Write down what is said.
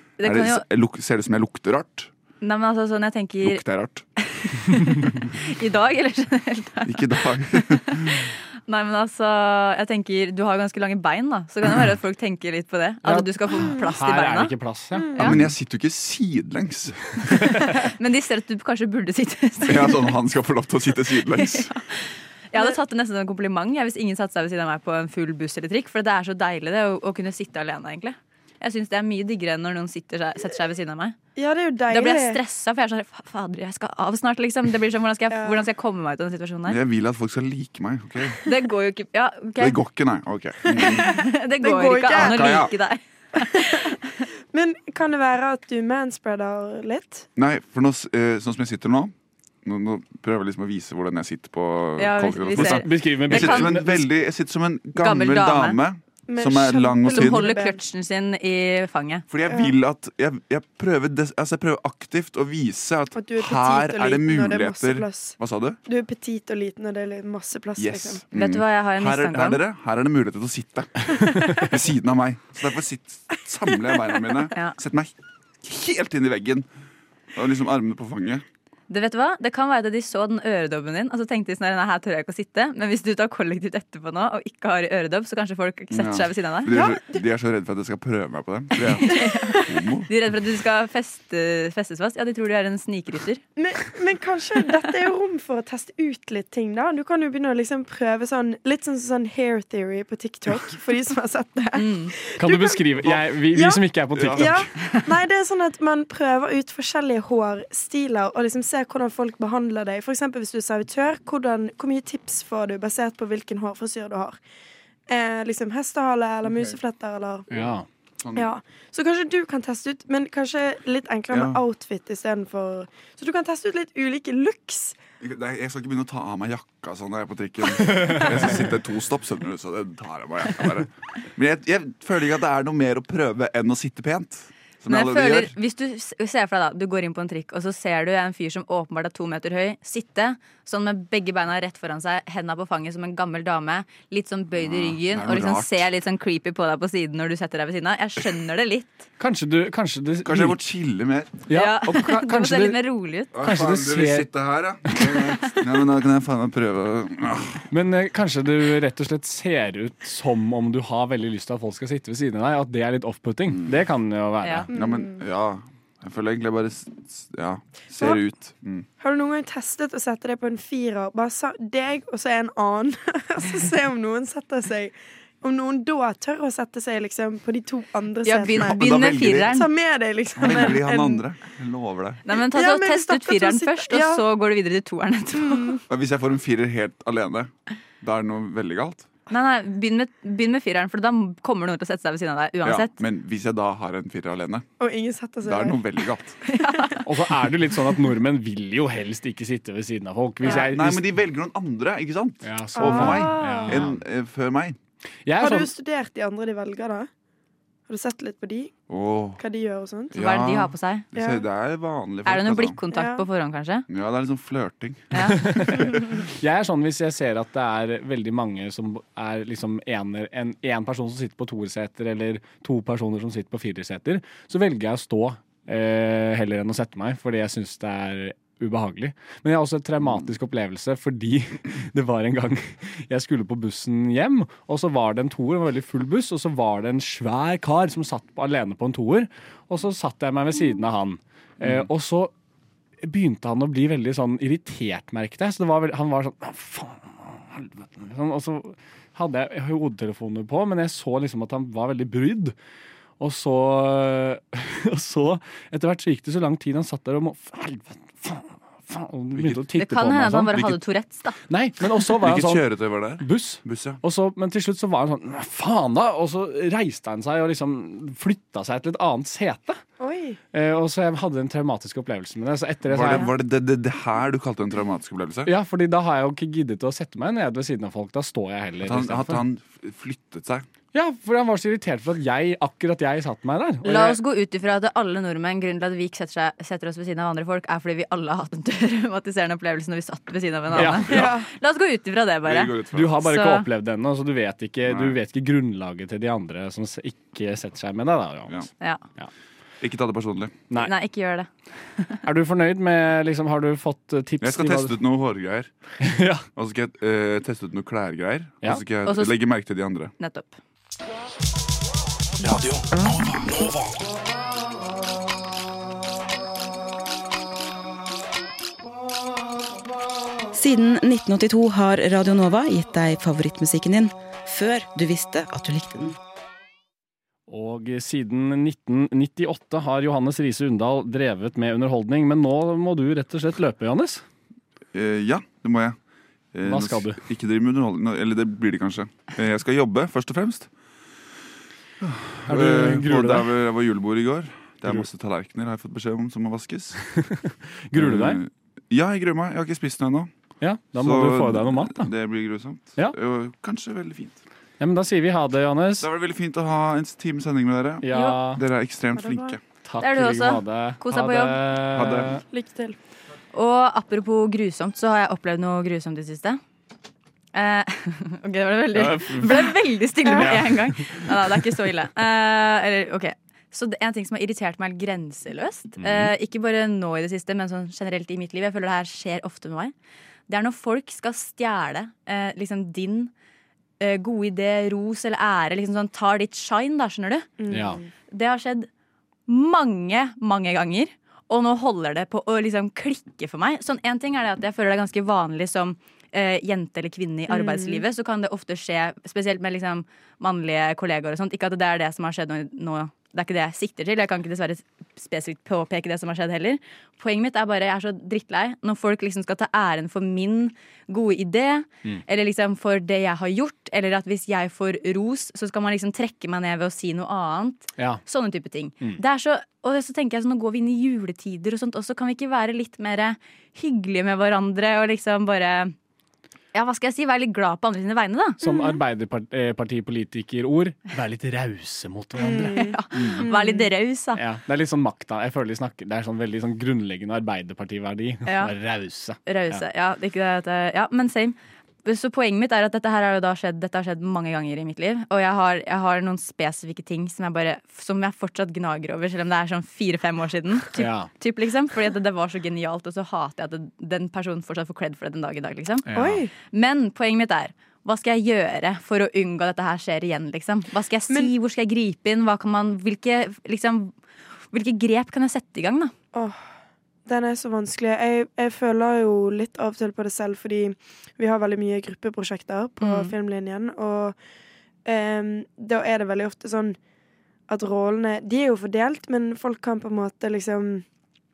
Det er kan det, jo, luk- ser det ut som jeg lukter rart? nei, men altså, sånn jeg tenker Lukter jeg rart? i dag, eller generelt. Ikke i dag. Nei, men altså, jeg tenker, Du har jo ganske lange bein, da, så kan det være at folk tenker litt på det. At Ja. du skal få plass til Her er beina. det ikke plass, ja. Ja, men jeg sitter jo ikke sidelengs. Men de ser at du kanskje burde sitte et sted. Ja, sånn Han skal få lov til å sitte sidelengs. Jeg hadde tatt det nesten som en kompliment jeg, hvis ingen satte seg ved siden av meg på en full buss eller trikk. For det er så deilig det, å, å kunne sitte alene, egentlig. Jeg syns det er mye diggere enn når noen sitter seg, setter seg ved siden av meg. Ja, det er jo Da blir jeg deilig. stressa, for jeg er sånn "Fa- Fader, jeg skal av snart, liksom. Det blir sånn, Hvordan skal jeg, Ja. hvordan skal jeg komme meg ut av den situasjonen her? Jeg vil at folk skal like meg. ok? Det går jo ikke Ja, OK. Det går ikke, nei. ok. Mm. Det går ikke an å Kaja. like deg. Men kan det være at du manspreader litt? Nei, for nå, s- eh, sånn som jeg sitter nå Nå, nå prøver jeg liksom å vise hvordan jeg sitter på Ja, vi- vi kollektivet. ser. Beskriv med Jeg Det sitter kan- som en bilde. veldig Jeg sitter som en Gammel gammel, dame. dame. Med Som er lang og kjempe- tynn. Som holder kløtsjen sin i fanget. Fordi jeg vil at Jeg, jeg, prøver, des, altså jeg prøver aktivt å vise at, At du er petit her og er det liten, og det er masse muligheter. plass. Hva sa du? Du er petit og liten, og det er litt masse plass. Yes. Liksom. Mm. Vet du hva jeg har en Her er, mistanke her, om? dere, her er det muligheter til å sitte ved siden av meg. Så derfor sitt, samler jeg beina mine, Ja. setter meg helt inn i veggen og liksom armene på fanget. Det, vet du hva? det kan være at de så den øredobben din og så tenkte de sånn, nei, her tør jeg ikke å sitte. Men hvis du tar kollektivt etterpå nå og ikke har øredobb, så kanskje folk setter Ja. seg ved siden av For deg. De er, så, de er så redde for at jeg skal prøve meg på dem. For jeg er homo. De er redd for at du skal feste, festes fast. Ja, de tror du er en snikrytter. Men, men kanskje dette er jo rom for å teste ut litt ting, da. Du kan jo begynne å liksom prøve sånn litt sånn, sånn hair theory på TikTok, for de som har sett det. Kan du beskrive jeg, vi, vi Ja. som ikke er på TikTok. Ja. Nei, det er sånn at man prøver ut forskjellige hårstiler og liksom ser hvordan folk behandler deg. For eksempel hvis du er servitør, hvordan, hvor mye tips får du basert på hvilken hårfrisyr du har? Eh, liksom hestehale eller musefletter eller Ja. ja. Så kanskje du kan teste ut, men kanskje litt enklere med Ja. outfit istedenfor. Så du kan teste ut litt ulike looks. Nei, jeg skal ikke begynne å ta av meg jakka sånn når jeg er på trikken. Jeg skal sitte to stopp, skjønner du, så det tar jeg meg jakka bare. Men jeg, jeg føler ikke at det er noe mer å prøve enn å sitte pent. Som jeg Men jeg allerede føler, gjør. hvis du s- ser for deg da, du går inn på en trikk, og så ser du en fyr som åpenbart er to meter høy, sitte sånn med begge beina rett foran seg, hendene på fanget som en gammel dame, litt sånn bøyd i ryggen, Ah, det er noe og liksom rart. ser litt sånn creepy på deg på siden når du setter deg ved siden av. Jeg skjønner det litt. Kanskje du Kanskje det Kanskje jeg må chille mer. ja, og ka, du må se kanskje det, litt mer rolig ut. Hva Kanskje faen, det Du vil ser- sitte her, ja? Ja, men da kan jeg faen meg prøve å Men eh, kanskje du rett og slett ser ut som om du har veldig lyst til at folk skal sitte ved siden av deg. At det er litt off-putting. Det kan jo være. Ja. Ja, men ja. Jeg føler egentlig jeg bare s- s- ja, ser ut. Mm. Har du noen gang testet å sette deg på en firer? Bare sa deg, og så en annen. så se om noen setter seg. Om noen da tør å sette seg liksom, på de to andre Ja, setene. begynn da begynn med velger vi. fireren. Ta med deg liksom Veldig han en- andre. Jeg lover det. Nei, men ta, Ja, så men vi Test ut starter fireren å sitte- først, og ja. Mm. så går du videre til toeren etterpå. Og Hvis jeg får en firer helt alene, da er det noe veldig galt. Nei, nei, begynn med, begynn med fireren, for da kommer noen til å sette seg ved siden av deg Ja, uansett. men hvis jeg da har en firer alene, Og ingen setter seg da er det der. noe veldig galt. Og så er det litt sånn at nordmenn vil jo helst ikke sitte ved siden av folk. Hvis jeg, Nei, hvis, men de velger noen andre, ikke sant? ja, så, Overfor meg. ja. Enn eh, før meg. Jeg Ah. Har er du sånn studert de andre de velger, da? Har du sett litt på de? Åh, Hva de gjør og sånt? Hva er det de har på seg? se, det er vanlige folk. Er det altså. noen blikkontakt Ja. på forhånd, kanskje? Ja, det er litt sånn flørting. Ja. Jeg er sånn hvis jeg ser at det er veldig mange som er liksom ener, en, en person som sitter på toerseter, eller to personer som sitter på firerseter, så velger jeg å stå eh, heller enn å sette meg, fordi jeg syns det er ubehagelig. Men jeg har også en traumatisk opplevelse fordi det var en gang jeg skulle på bussen hjem, og så var det en toer, det var veldig full buss, og så var det en svær kar som satt på- alene på en toer, og så satt jeg meg ved siden av han. Eh, og så begynte han å bli veldig sånn irritert, merket jeg. Så det var vel- han var sånn «Å, faen, helvete. Sånn, og så hadde jeg hodetelefoner på, men jeg så liksom at han var veldig brydd. Og så, og så Etter hvert så gikk det så lang tid han satt der og må Helvete, faen, faen. Og begynte å titte Det på kan hende meg. at han og Sånn. bare hadde Tourettes, da. Nei, men også var han Hvilket sånn kjøretøy var det? her? Buss. Buss, ja. Og så, men til slutt så var han sånn «Nei, Faen, da! Og så reiste han seg og liksom flytta seg til et annet sete. Oi. Eh, og så jeg hadde en traumatisk opplevelse med det. Så etter det så Var har det jeg var det, det, det, det her du kalte en traumatisk opplevelse? Ja, fordi da har jeg jo ikke giddet å sette meg ned ved siden av folk. Da står jeg heller. At han, istedenfor. at han f- flyttet seg? Ja, for han var så irritert for at jeg, akkurat jeg satt meg der. Og La jeg, oss gå ut ifra at alle nordmenn grunnen til at vi ikke setter, seg, setter oss ved siden av andre folk, er fordi vi alle har hatt en traumatiserende opplevelse når vi satt ved siden av en Ja. annen. La oss gå ut ifra det, bare. Vi går ut du fra har bare ikke Så- opplevd det ennå, så du vet, ikke, du Nei. vet ikke grunnlaget til de andre som s- ikke setter seg med deg. Da, Johannes. Ja. det. Ikke ta det personlig. Nei. Nei, ikke gjør det. Er du fornøyd med liksom, Har du fått eh, tips? Jeg skal til hva teste du- ut noen hårgreier. Ja. Og så skal jeg eh, teste ut noen klærgreier. Ja. Og så skal jeg Og så- legge merke til de andre. Nettopp. Siden 1982 har Radio Nova gitt deg favorittmusikken din før du visste at du likte den. Og eh, siden 1998 har Johannes Riise Undal drevet med underholdning, men nå må du rett og slett løpe, Johannes. Eh, ja, det må jeg. Eh, Hva nå skal du? sk- Ikke drive med underholdning. nå- Eller det blir det kanskje. Eh, jeg skal jobbe, først og fremst. Er du, Eh, gruer, både du der deg? hvor jeg var julebord i går. Det er Gruer- masse tallerkener har jeg fått beskjed om som må vaskes. gruer du deg? Eh, Ja, jeg gruer meg. Jeg har ikke spist noe ennå. Ja, da må Så du få i deg noe mat, da. Det blir grusomt. Eh, Ja. Og kanskje veldig fint. Ja, men da sier vi ha det, Johannes. Da var det veldig fint å ha en times sending med dere. Ja, Dere er ekstremt Ha det bra. flinke. takk Det er du i like også. måte. Kos Ha deg på det. jobb. Ha det. Lykke til. Og apropos grusomt, så har jeg opplevd noe grusomt i det siste. Eh, ok, det ble veldig, ble veldig stille med en gang. Nei da, det er ikke så ille. Eh, eller, ok. Så det er en ting som har irritert meg helt grenseløst, eh, ikke bare nå i det siste, men sånn generelt i mitt liv, jeg føler det her skjer ofte med meg, det er når folk skal stjele eh, liksom din eh, gode idé, ros eller ære, liksom sånn tar ditt shine, da, skjønner du? Ja. Det har skjedd mange, mange ganger. Og nå holder det på å liksom klikke for meg. Sånn, en ting er det at jeg føler det er ganske vanlig som eh, jente eller kvinne i arbeidslivet. Så kan det ofte skje, spesielt med liksom mannlige kollegaer og sånt. Ikke at det er det som har skjedd nå. nå. Det er ikke det jeg sikter til. Jeg kan ikke dessverre spesifikt påpeke det som har skjedd heller. Poenget mitt er bare jeg er så drittlei når folk liksom skal ta æren for min gode idé, eller liksom for det jeg har gjort, eller at hvis jeg får ros, så skal man liksom trekke meg ned ved å si noe annet. Ja. Sånne type ting. Mm. Det er så, og så tenker jeg sånn, Nå går vi inn i juletider, og sånt også kan vi ikke være litt mer hyggelige med hverandre og liksom bare Ja, hva skal jeg si? Være litt glad på andre sine vegne, da. Som eh, arbeiderpartipolitikerord Vær litt rause mot hverandre. Være litt raus, da. Mm. Ja, det er litt sånn makta. Jeg føler de snakker, Det er sånn veldig sånn grunnleggende arbeiderpartiverdi. Ja. Vær rause. Rause. Ja, det er ikke det at jeg- ja, men same. Så poenget mitt er at dette her har jo da skjedd Dette har skjedd mange ganger i mitt liv. Og jeg har, jeg har noen spesifikke ting som jeg, bare, som jeg fortsatt gnager over, selv om det er sånn fire-fem år siden. Typ, Ja. typ liksom Fordi at det, det var så genialt, og så hater jeg at det, den personen fortsatt får cred for det den dag i dag. liksom Ja. Oi. Men poenget mitt er hva skal jeg gjøre for å unngå at dette her skjer igjen? Liksom? Hva skal jeg si? Men- Hvor skal jeg gripe inn? Hva kan man, hvilke, liksom, hvilke grep kan jeg sette i gang? Da? Den er så vanskelig. Jeg, jeg føler jo litt av og til på det selv, fordi vi har veldig mye gruppeprosjekter på Mm. filmlinjen, og em, da er det veldig ofte sånn at rollene De er jo fordelt, men folk kan på en måte liksom